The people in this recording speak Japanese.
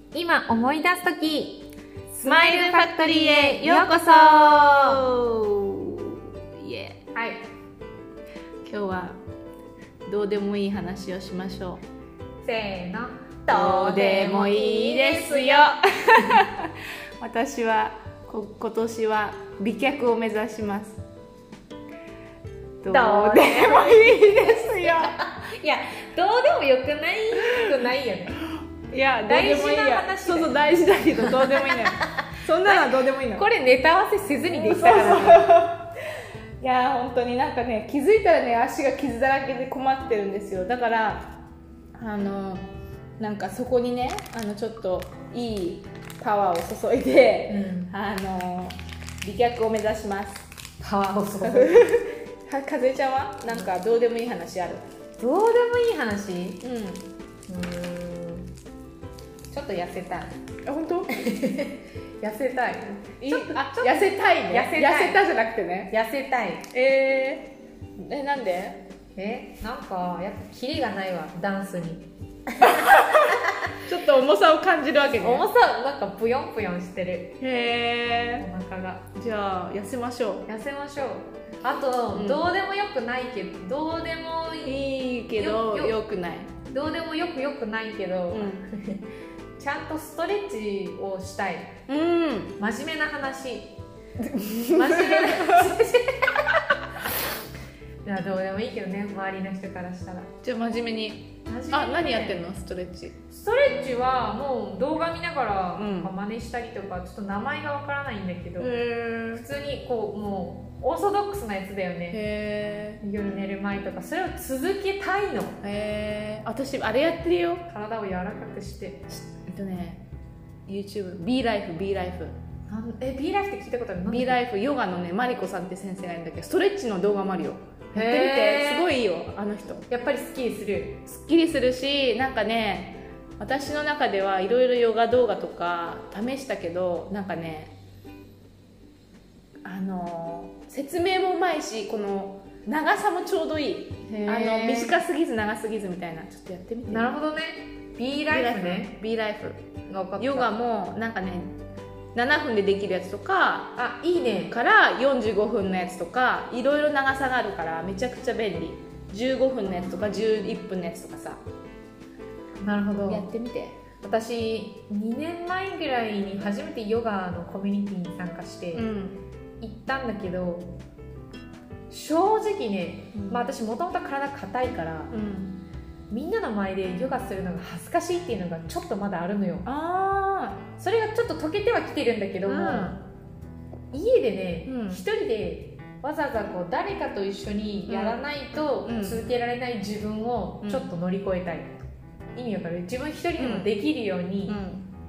今思い出すとき、スマイルファクトリーへようこそイエーはい。今日はどうでもいい話をしましょうせーの。どうでもいいですよ私はこ今年は美脚を目指しますどうでどうもいいですよ いや、どうでもよくないくないよね。いやどうでもいい大事なや話だよそうそう大事だけどどうでもい いのよそんなのはどうでもいいのよこれネタ合わせせずにできたそうかそうら。いやー本当になんかね気づいたらね足が傷だらけで困ってるんですよだからあのなんかそこにねあのちょっといいパワーを注いで、うんあの美脚を目指しますパワー放送。はかずえちゃんはなんかどうでもいい話あるどうでもいいう話うんーん。ちょっと痩せたい。あ本当痩せたい。いいちょっとあちょっと痩せたいね痩せたい痩せたじゃなくてね痩せたい。えー、えなんでえ、なんか、やっぱキリがないわ、ダンスに。ちょっと重さを感じるわけね重さ、なんかぷよんぷよんしてる。へお腹が。ーじゃあ痩せましょう痩せましょうあと、うんどうでもよくないけどどうでもいいいいけどよよよくない、どうでもよくよくないけど、うちゃんとストレッチをしたいん、うん、真面目な 話真面目な話 いやどうでもいいけどね周りの人からしたらじゃあ真面目にああ何やってんののストレッチストレッチはもう動画見ながら、うん真似したりとかちょっと名前がわからないんだけど、へ普通にこうもうオーソドックスなやつだよねえ夜寝る前とかそれを続けたいのえ私あれやってるよ体を柔らかくしてえっとね YouTube B ライフ B ライフなんえ B ライフって聞いたことある B イライフヨガのねマリコさんって先生がいるんだけどストレッチの動画もあるよやってみへてーすごいいいよあの人フやっぱりスッキリするすっきりするしなんかね私の中ではいろいろヨガ動画とか試したけどなんかねあの説明もうまいしこの長さもちょうどいいあの短すぎず長すぎずみたいなちょっとやってみてなるほどね B ライフね B ライフが分かったヨガもなんかね7分でできるやつとかあいいねから45分のやつとかいろいろ長さがあるからめちゃくちゃ便利15分のやつとか11分のやつとかさなるほやどってみて私2年前ぐらいに初めてヨガのコミュニティに参加してうん行ったんだけど正直ね、うんまあ、私もともと体硬いからうん、みんなの前でヨガするのが恥ずかしいっていうのがちょっとまだあるのよあそれがちょっと溶けてはきてるんだけーども、家でね一、うん人でわざわざこう誰かと一緒にやらないとうん続けられない自分をちょっと乗り越えたい、意味わかる自分一人でもできるように、うん、